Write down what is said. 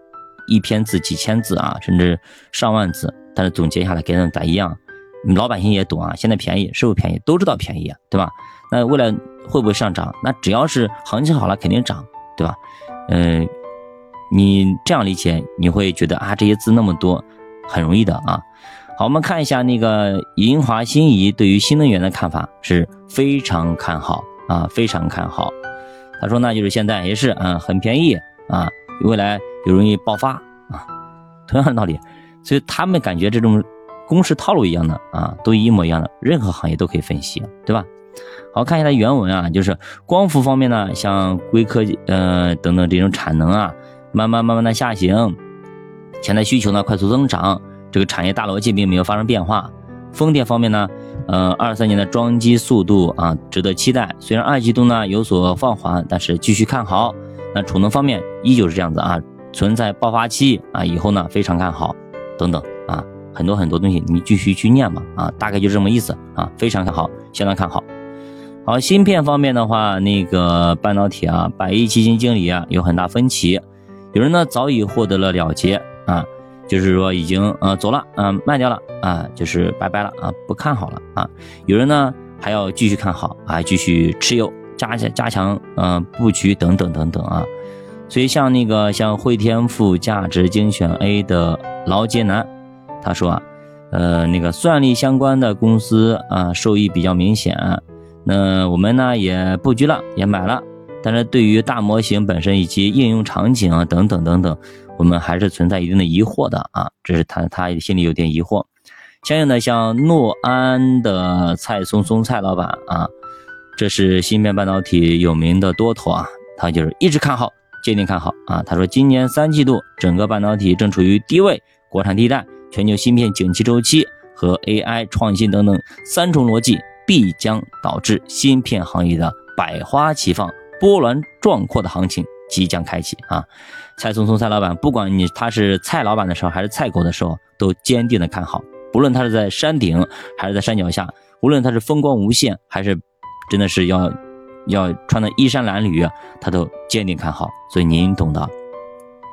一篇字几千字啊，甚至上万字，但是总结下来跟咱一样，老百姓也懂啊，现在便宜是不是便宜？都知道便宜啊，对吧？那未来会不会上涨？那只要是行情好了，肯定涨，对吧？嗯，你这样理解，你会觉得啊，这些字那么多，很容易的啊。好，我们看一下那个银华新怡对于新能源的看法是非常看好啊，非常看好。他说呢，就是现在也是啊，很便宜啊，未来又容易爆发啊，同样的道理。所以他们感觉这种公式套路一样的啊，都一模一样的，任何行业都可以分析，对吧？好看一下它原文啊，就是光伏方面呢，像硅科技呃等等这种产能啊，慢慢慢慢的下行，潜在需求呢快速增长，这个产业大逻辑并没有发生变化。风电方面呢，呃，二三年的装机速度啊值得期待，虽然二季度呢有所放缓，但是继续看好。那储能方面依旧是这样子啊，存在爆发期啊，以后呢非常看好。等等啊，很多很多东西你继续去念嘛啊，大概就这么意思啊，非常看好，相当看好。好，芯片方面的话，那个半导体啊，百亿基金经理啊有很大分歧，有人呢早已获得了了结啊，就是说已经呃走了啊，卖掉了啊，就是拜拜了啊，不看好了啊。有人呢还要继续看好啊，继续持有，加加加强嗯布局等等等等啊。所以像那个像汇添富价值精选 A 的劳杰南，他说啊，呃，那个算力相关的公司啊，受益比较明显。那我们呢也布局了，也买了，但是对于大模型本身以及应用场景啊等等等等，我们还是存在一定的疑惑的啊。这是他他心里有点疑惑。相应的，像诺安的蔡松松蔡老板啊，这是芯片半导体有名的多头啊，他就是一直看好。坚定看好啊！他说，今年三季度整个半导体正处于低位，国产替代、全球芯片景气周期和 AI 创新等等三重逻辑，必将导致芯片行业的百花齐放、波澜壮阔的行情即将开启啊！蔡松松蔡老板，不管你他是蔡老板的时候还是蔡狗的时候，都坚定的看好，不论他是在山顶还是在山脚下，无论他是风光无限还是真的是要。要穿的衣衫褴褛，他都坚定看好，所以您懂的。